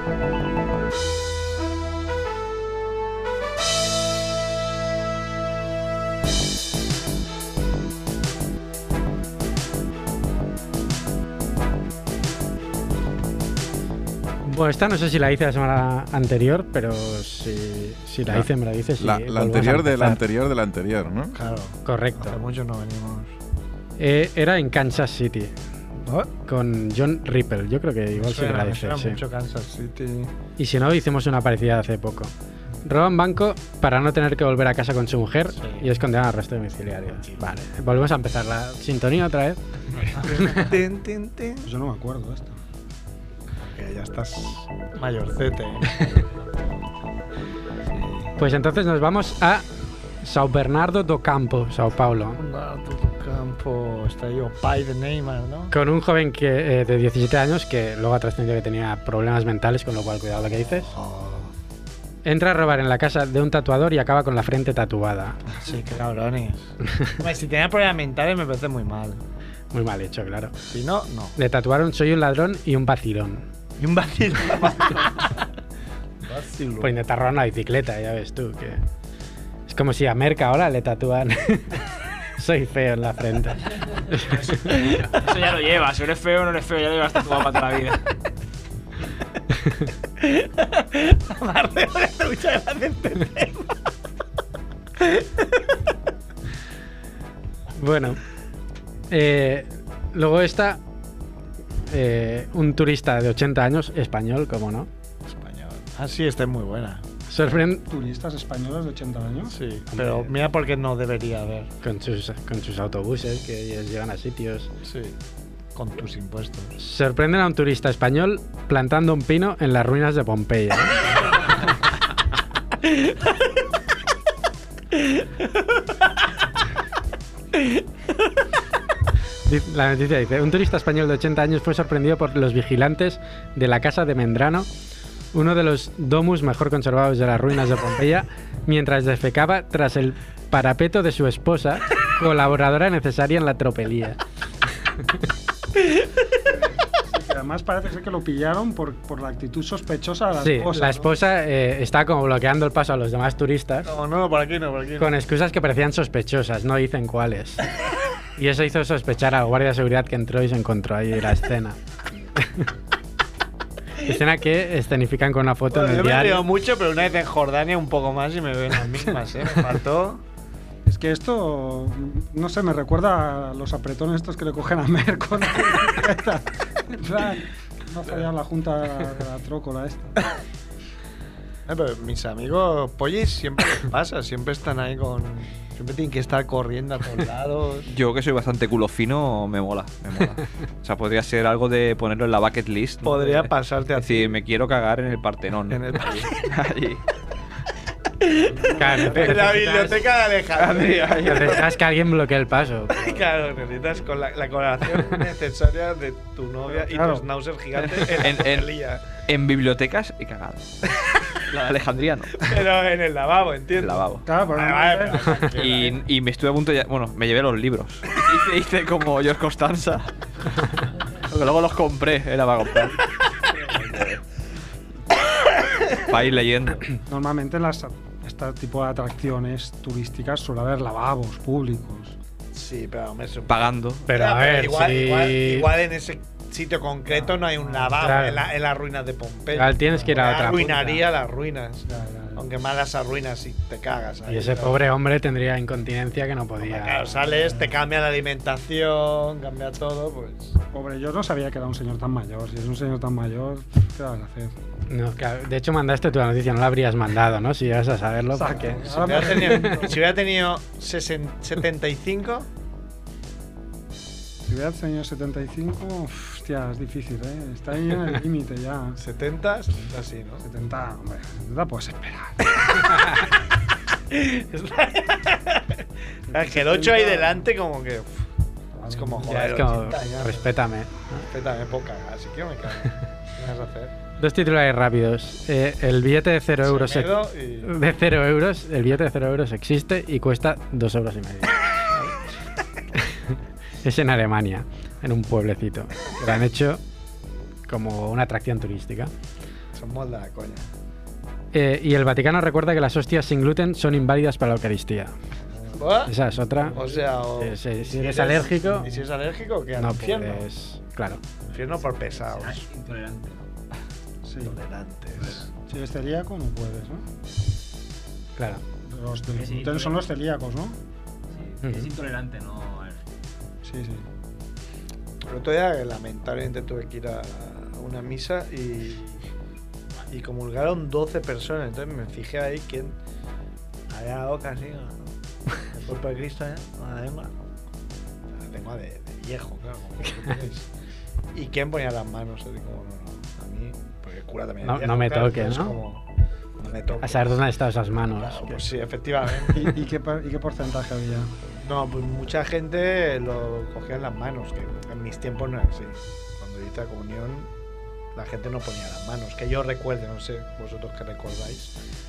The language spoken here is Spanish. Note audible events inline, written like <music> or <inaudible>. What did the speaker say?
Bueno, esta no sé si la hice la semana anterior, pero si, si la La- hice, me la dices. La, la anterior de la anterior de la anterior, ¿no? Claro. Correcto. Hace mucho no venimos. Eh, era en Kansas City. Con John Ripple. Yo creo que igual Suena, la suena sí. mucho Kansas City. Y si no, hicimos una parecida hace poco. Roban banco para no tener que volver a casa con su mujer y esconder arresto domiciliario. Vale, volvemos a empezar la sintonía otra vez. <laughs> Yo no me acuerdo de esto. Que ya estás mayorcete. <laughs> Pues entonces nos vamos a Sao Bernardo do Campo, Sao Paulo. tu campo está ahí, Pai de Neymar, ¿no? Con un joven que, eh, de 17 años que luego ha trascendido que tenía problemas mentales, con lo cual cuidado lo que dices. Entra a robar en la casa de un tatuador y acaba con la frente tatuada. Sí, qué cabrones. Hombre, si tenía problemas mentales me parece muy mal. Muy mal hecho, claro. Si no, no. Le tatuaron soy un ladrón y un vacilón. Y un vacilo. Por intentar robar una bicicleta, ya ves tú. que Es como si a Merck ahora le tatúan <laughs> soy feo en la frente. Eso ya lo llevas. Si eres feo o no eres feo, ya lo llevas tatuado para toda la vida. Marreo, me hace mucha gracia este tema. Bueno, eh, luego está eh, un turista de 80 años, español, como no. Español. Ah, sí, esta es muy buena. Sorprende ¿Turistas españoles de 80 años? Sí, pero mira por qué no debería haber. con sus, con sus autobuses que les llevan a sitios. Sí. Con tus impuestos. Sorprenden a un turista español plantando un pino en las ruinas de Pompeya. <laughs> La noticia dice, un turista español de 80 años fue sorprendido por los vigilantes de la casa de Mendrano, uno de los domus mejor conservados de las ruinas de Pompeya, mientras defecaba tras el parapeto de su esposa, colaboradora necesaria en la tropelía. <laughs> Además parece ser que lo pillaron por, por la actitud sospechosa de la Sí, esposa. la ¿no? esposa eh, está como bloqueando el paso a los demás turistas No, no, por aquí no, por aquí no. con excusas que parecían sospechosas, no dicen cuáles. <laughs> Y eso hizo sospechar al guardia de seguridad que entró y se encontró ahí la escena. <laughs> escena que escenifican con una foto Bueno, en yo el me río diario. mucho, pero una vez en Jordania un poco más y me veo en las mismas, ¿eh? Me faltó. Es que esto, no sé, me recuerda a los apretones estos que le cogen a Mer con la bicicleta. En plan, No ha fallado la junta de la trócola esta. Eh, pero mis amigos pollis siempre les pasa, siempre están ahí con. Siempre tienen que estar corriendo a todos <laughs> lados. Yo que soy bastante culo fino, me mola, me mola. <laughs> O sea, podría ser algo de ponerlo en la bucket list. ¿no? Podría pasarte a Es decir, me quiero cagar en el Partenón. En el- <laughs> Allí. Claro, En la biblioteca de Alejandría. Necesitas que alguien bloquee el paso. <laughs> Claro, necesitas con la, la colaboración <laughs> necesaria de tu novia y Claro. tu schnauzer gigante en, En- en- el día. En bibliotecas he cagado. La de Alejandría no. Pero en el lavabo, entiendo. El lavabo. Claro, pero Vale, no- vale, pero tranquila, Y, y me estuve a punto de... Bueno, me llevé los libros. <laughs> Hice, hice como George Constanza. Porque luego los compré, era para comprar. Para ir leyendo. Normalmente en las, este tipo de atracciones turísticas suele haber lavabos públicos. Sí, pero hombre, eso- Pagando. Pero a ver, igual, si- igual, igual en ese sitio concreto no hay un lavabo Claro. en, la- en las ruinas de Pompeya. Igual tienes que ir a otra Arruinaría las ruinas. Ya. Aunque quemar las arruinas y te cagas. ahí, Y ese pobre hombre tendría incontinencia que no podía. Claro, sales, te cambia la alimentación, cambia todo, pues. Pobre, yo no sabía que era un señor tan mayor. Si es un señor tan mayor, ¿qué vas a hacer? No, claro, de hecho, mandaste tú la noticia, no la habrías mandado, ¿no? Si llegas a saberlo, porque. Si hubiera tenido, si hubiera tenido sesen- 75, Si hubiera tenido 75, uf, hostia, es difícil, ¿eh? Está ahí en el límite ya. 70, 70 sí, ¿no? 70, hombre, 70 puedes esperar. <laughs> <laughs> es que el 8 ahí delante, como que. uf, es como joder. es como, 80 años. respétame. Respétame, poca, así que me cago. ¿Qué vas a hacer? Dos titulares rápidos. Eh, el billete de 0 euros. Y- De 0 euros. El billete de 0 euros existe y cuesta 2 euros y medio. <laughs> es en Alemania, en un pueblecito. Que lo han hecho como una atracción turística. Somos de la coña. Eh, y el Vaticano recuerda que las hostias sin gluten son inválidas para la Eucaristía. Esa es otra. O sea, o- Eh, si, si eres alérgico, ¿Y si es alérgico, qué? No infierno. Claro. Infierno por pesados. Intolerante. Sí. Tolerantes. Si eres celíaco, no puedes, ¿no? Claro. Los del Sí, gluten son los celíacos, ¿no? Sí. Es intolerante, no. Sí, sí. El otro día, lamentablemente, tuve que ir a una misa y, y comulgaron 12 personas. Entonces me fijé ahí quién había dado casi ¿no? el cuerpo de Cristo, ¿eh? La lengua. La lengua de, de viejo, claro. como. <laughs> ¿Y quién ponía las manos? Así como, no, porque el cura también No- me toque, ¿no? como, no me toque. A saber dónde han estado esas manos. Claro, pues sí, efectivamente. <laughs> ¿Y, y qué, por- y qué porcentaje había? No, pues mucha gente lo cogía en las manos, que en mis tiempos no era así. Cuando yo hice la comunión, la gente no ponía las manos. Que yo recuerde, no sé, vosotros que recordáis.